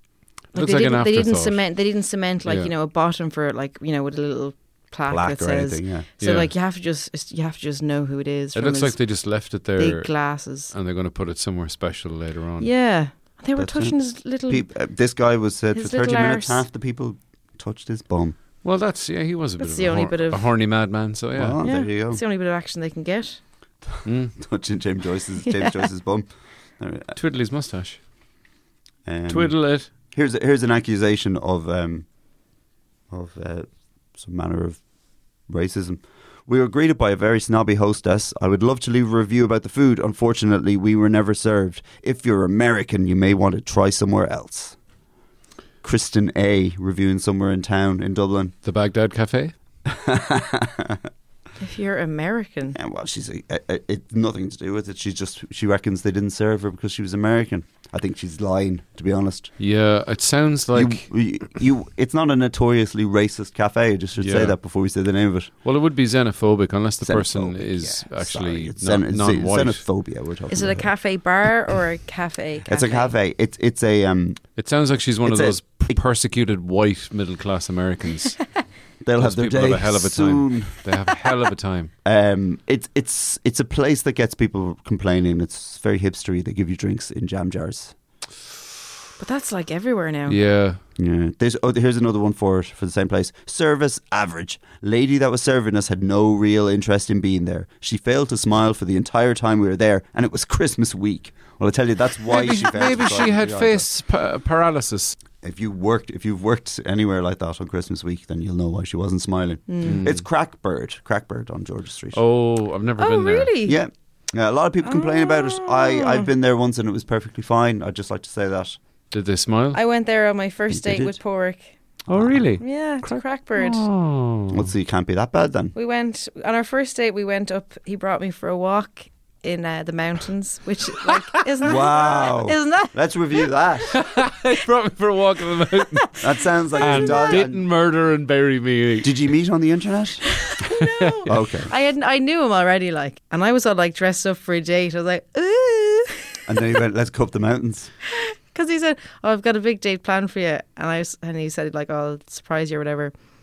It looks they, like an didn't, they didn't afterthought. cement. They didn't cement like Yeah. you know a bottom for it, like you know with a little plaque, black that or says. anything. Yeah, So Yeah. like you have to just you have to just know who it is. It from looks his like they just left it there big glasses. and they're going to put it somewhere special later on. Yeah, they That's were it. touching his little. Peop- uh, this guy was said Mm. His for thirty little minutes. arse. Half the people touched his bum. Well, that's, yeah, he was a bit That's of, the a, only hor- bit of- a horny madman, so Oh, yeah. Well, yeah, Oh, there you go. It's the only bit of action they can get. Mm. Touching James Joyce's James Joyce's bum. There- Twiddle his mustache. Um, Twiddle it. Here's a, here's an accusation of um, of uh, some manner of racism. We were greeted by a very snobby hostess. I would love to leave a review about the food. Unfortunately, we were never served. If you're American, you may want to try somewhere else. Kristen A. reviewing somewhere in town in Dublin. The Baghdad Cafe. If you're American, And well, she's a, a, a, it's nothing to do with it. She's just she reckons they didn't serve her because she was American. I think she's lying, to be honest. Yeah, it sounds like. you, you, you- it's not a notoriously racist cafe. I just should Yeah. say that before we say the name of it. well, it would be xenophobic unless the person Xenophobic, is yeah, sorry. actually It's not, xen- it's non white. Xenophobia. We're talking. is it a about cafe bar or a cafe? It's a cafe. It's it's a um. It sounds like she's one It's of a- those p- persecuted white middle class Americans. They'll have Those their people day have a hell of a soon. time. they have a hell of a time. Um, it's it's it's a place that gets people complaining. It's very hipstery. They give you drinks in jam jars. But that's like everywhere now. Yeah. Yeah. There's oh, here's another one for it for the same place. Service average. Lady that was serving us had no real interest in being there. She failed to smile for the entire time we were there, and it was Christmas week. Well, I tell you, that's why Maybe, she failed. to maybe smile she had for the face pa- paralysis. if you worked if you've worked anywhere like that on Christmas week, then you'll know why she wasn't smiling. It's Crackbird, Crackbird on George Street. Mm. Oh, I've never Oh, been there. really? Yeah. Yeah, a lot of people complain about it. I, Ah. I've been there once and it was perfectly fine. I'd just like to say that. Did they smile? I went there on my first They date with did. Pork. oh, really? Yeah, it's Crack- Crackbird. Oh. Well, so you can't be that bad then. We went on our first date. We went up. He brought me for a walk in uh, the mountains, which like isn't Wow. that, isn't that Let's review that. they brought me for a walk in the mountain That sounds like and you've done- didn't murder and bury me. Did you meet on the internet? no? Okay. I had I knew him already, like, and I was all like dressed up for a date. I was like, ooh, And then you went, let's go up the mountains. because he said, "Oh, I've got a big date planned for you," and I was, and he said like, "Oh, I'll surprise you or whatever."